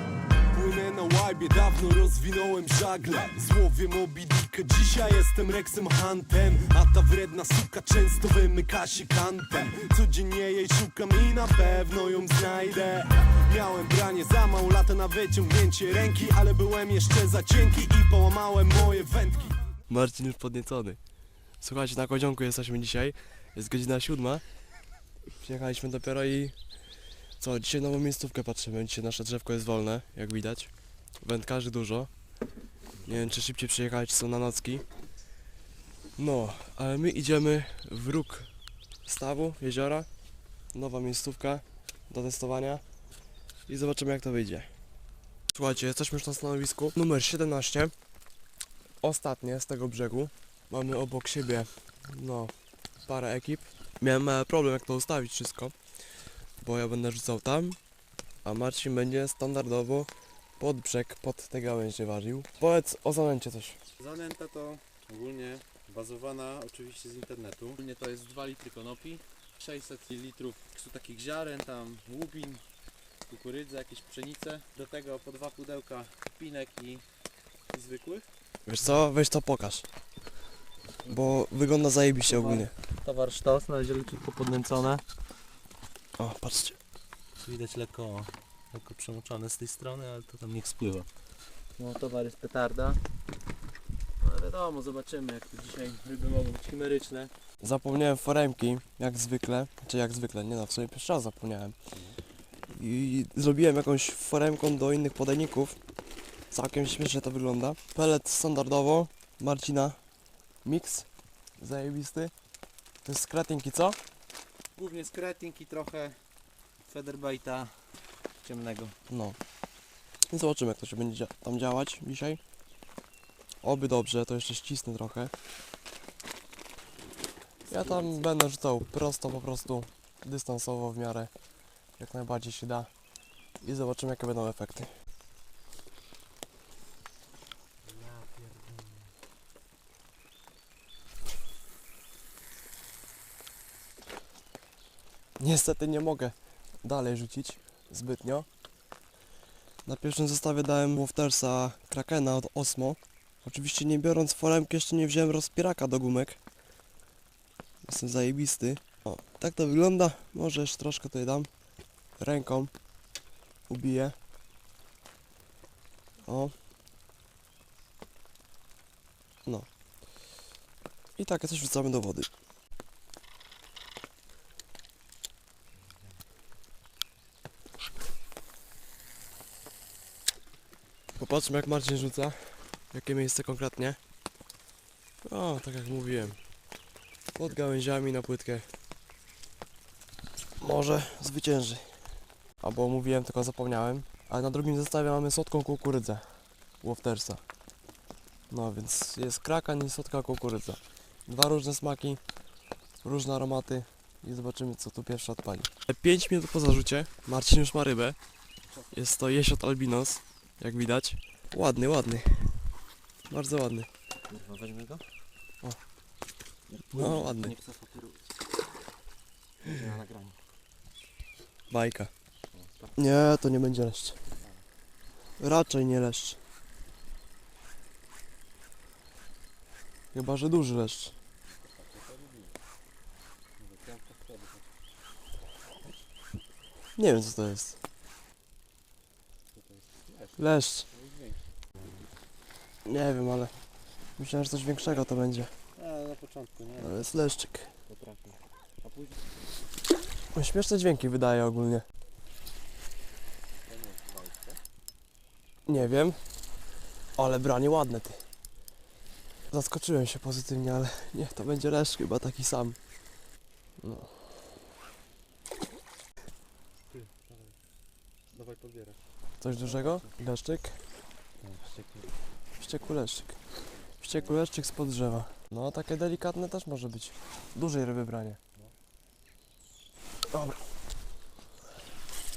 Płynę na łajbie, dawno rozwinąłem żagle Złowię mobilikę, dzisiaj jestem Rexem Huntem A ta wredna suka często wymyka się kantem Codziennie jej szukam i na pewno ją znajdę Miałem branie za mało lata na wyciągnięcie ręki Ale byłem jeszcze za cienki i połamałem moje wędki Marcin już podniecony. Słuchajcie, na Kozionku jesteśmy dzisiaj. Jest godzina siódma. Przyjechaliśmy dopiero i... Co, dzisiaj nową miejscówkę patrzymy. Dzisiaj nasze drzewko jest wolne, jak widać. Wędkarzy dużo. Nie wiem, czy szybciej przyjechać, czy są na nocki. No, ale my idziemy w róg stawu, jeziora. Nowa miejscówka do testowania. I zobaczymy, jak to wyjdzie. Słuchajcie, jesteśmy już na stanowisku numer 17 ostatnie z tego brzegu. Mamy obok siebie no parę ekip. Miałem mały problem jak to ustawić wszystko, bo ja będę rzucał tam, a Marcin będzie standardowo pod brzeg, pod te gałęzie ważył. Powiedz o zanęcie coś. Zanęta to ogólnie bazowana oczywiście z internetu. Ogólnie to jest 2 litry konopi, 600 litrów takich ziaren, tam łubin, kukurydza, jakieś pszenice. Do tego po dwa pudełka pinek i, i zwykłych. Wiesz co, weź to pokaż. Bo wygląda zajebiście ogólnie. Towar sztos, na razie podnęcone. O, patrzcie. Tu widać lekko, lekko przemoczone z tej strony, ale to tam niech spływa. No towar jest petarda. No ale wiadomo, zobaczymy jak to dzisiaj ryby mogą być chimeryczne. Zapomniałem foremki, jak zwykle. Czy jak zwykle, nie no, w sumie pierwszy raz zapomniałem. I zrobiłem jakąś foremką do innych podajników. Całkiem śmiesznie to wygląda. Pelet standardowo, Marcina Mix, zajebisty. To jest kretinki, co? Głównie skreting i trochę featherbaita ciemnego. No. I zobaczymy jak to się będzie tam działać dzisiaj. Oby dobrze, to jeszcze ścisnę trochę. Ja tam będę rzucał prosto po prostu, dystansowo w miarę, jak najbardziej się da. I zobaczymy jakie będą efekty. Niestety nie mogę dalej rzucić zbytnio. Na pierwszym zestawie dałem Wolftersa Krakena od Osmo. Oczywiście nie biorąc foremki jeszcze nie wziąłem rozpieraka do gumek. Jestem zajebisty. O, tak to wygląda. Może jeszcze troszkę tutaj dam. Ręką. Ubiję. O. No. I tak coś wrzucamy do wody. Popatrzmy jak Marcin rzuca. Jakie miejsce konkretnie. O, tak jak mówiłem. Pod gałęziami na płytkę. Może zwycięży. Albo mówiłem, tylko zapomniałem. Ale na drugim zestawie mamy słodką kukurydzę. Wolftersa. No więc jest krakan i słodka kukurydza. Dwa różne smaki, różne aromaty i zobaczymy co tu pierwszy odpali. 5 minut po zarzucie Marcin już ma rybę. Jest to jesiot albinos, jak widać. Ładny, ładny. Bardzo ładny. Kurwa, weźmy go? O. No, ładny. Nie chcę papieru. Będzie na nagraniu. Bajka. Nie, to nie będzie leszcz. Raczej nie leszcz. Chyba, że duży leszcz. Nie wiem co to jest. Leszcz. Nie wiem, ale myślałem, że coś większego to będzie. A, na początku, nie? Ale jest leszczyk. Potrafię. A później On śmieszne dźwięki wydaje ogólnie. nie wiem. Ale branie ładne ty. Zaskoczyłem się pozytywnie, ale nie, to będzie leszcz chyba taki sam. No. Ty, dawaj. Dawaj podbierać. Coś dużego? Leszczyk? Wściekły leszczyk. Wściekły leszczyk spod drzewa. No, takie delikatne też może być. Dużej ryby branie. Dobra.